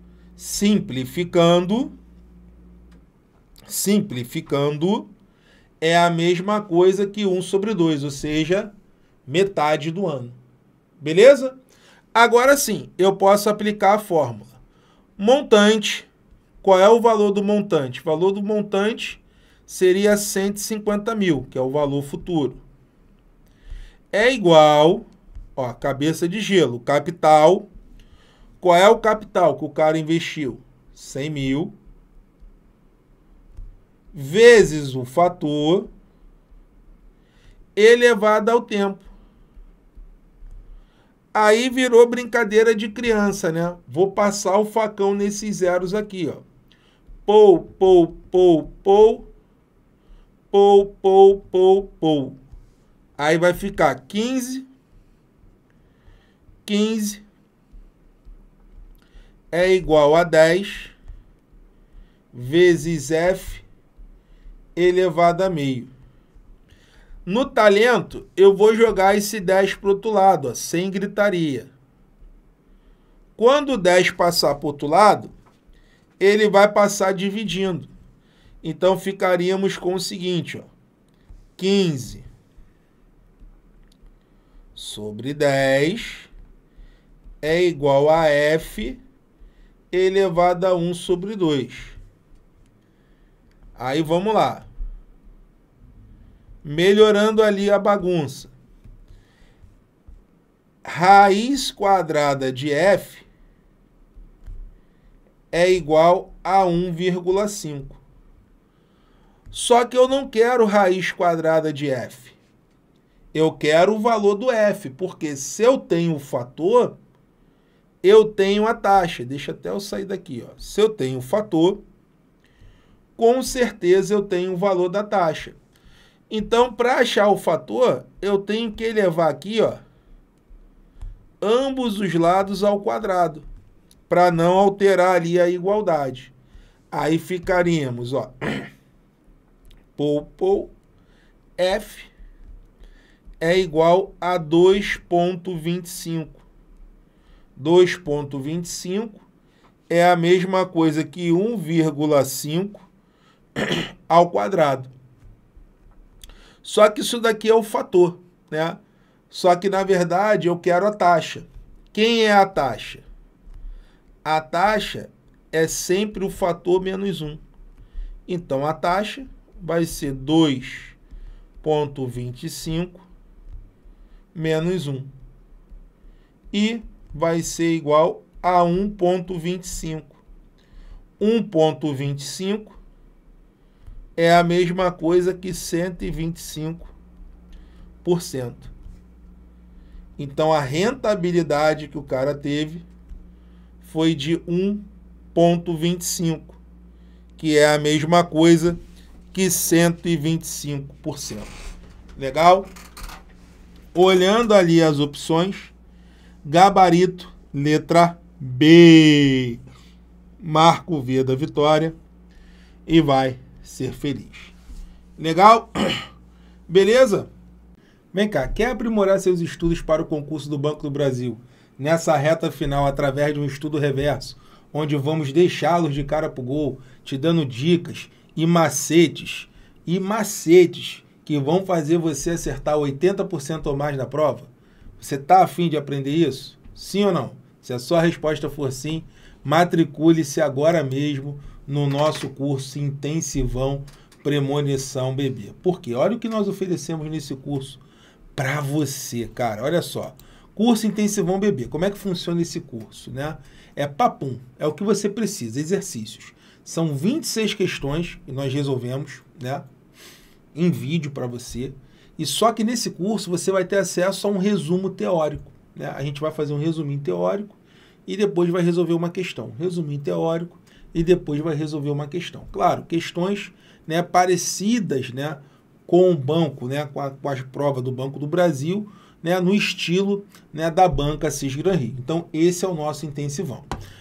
Simplificando, simplificando, é a mesma coisa que um sobre dois, ou seja, metade do ano. Beleza? Agora sim, eu posso aplicar a fórmula. Montante qual é o valor do montante? O valor do montante seria 150 mil, que é o valor futuro. É igual, ó, cabeça de gelo, capital. Qual é o capital que o cara investiu? 100 mil. Vezes o fator elevado ao tempo. Aí virou brincadeira de criança, né? Vou passar o facão nesses zeros aqui, ó pou, pou, pou, pou, pou, pou, pou, pou. Aí vai ficar 15, 15 é igual a 10 vezes f elevado a meio. No talento, eu vou jogar esse 10 para o outro lado, ó, sem gritaria. Quando o 10 passar para o outro lado, ele vai passar dividindo. Então, ficaríamos com o seguinte, ó, 15 sobre 10 é igual a f elevado a 1 sobre 2. Aí vamos lá. Melhorando ali a bagunça. Raiz quadrada de f é igual a 1,5. Só que eu não quero raiz quadrada de f. Eu quero o valor do f, porque se eu tenho o fator, eu tenho a taxa. Deixa até eu sair daqui. Ó. Se eu tenho o fator, com certeza eu tenho o valor da taxa. Então, para achar o fator, eu tenho que elevar aqui ó, ambos os lados ao quadrado, para não alterar ali a igualdade. Aí ficaríamos, ó, pou, pou, f é igual a 2,25. 2,25 é a mesma coisa que 1,5 ao quadrado. Só que isso daqui é o fator, né? Só que, na verdade, eu quero a taxa. Quem é a taxa? A taxa é sempre o fator menos 1. Então, a taxa vai ser 2,25 menos 1. E vai ser igual a 1,25. 1,25 é a mesma coisa que 125%. Então, a rentabilidade que o cara teve foi de 1,25, que é a mesma coisa que 125%. Legal? Olhando ali as opções, gabarito, letra B. Marca o V da vitória e vai ser feliz. Legal? Beleza? Vem cá, quer aprimorar seus estudos para o concurso do Banco do Brasil nessa reta final através de um estudo reverso, onde vamos deixá-los de cara pro gol, te dando dicas e macetes e macetes que vão fazer você acertar 80% ou mais na prova? Você está afim de aprender isso? Sim ou não? Se a sua resposta for sim, matricule-se agora mesmo no nosso curso intensivão Premonição Bebê. Por quê? Olha o que nós oferecemos nesse curso para você, cara. Olha só. Curso Intensivão Bebê. Como é que funciona esse curso, né? É papum, é o que você precisa, exercícios. São 26 questões que nós resolvemos, né? em vídeo para você. E só que nesse curso você vai ter acesso a um resumo teórico. Né? A gente vai fazer um resuminho teórico e depois vai resolver uma questão. Resuminho teórico e depois vai resolver uma questão. Claro, questões né, parecidas né, com o banco, né, com, a, com as provas do Banco do Brasil, né, no estilo né, da banca Cis Gran Rio. Então, esse é o nosso intensivão.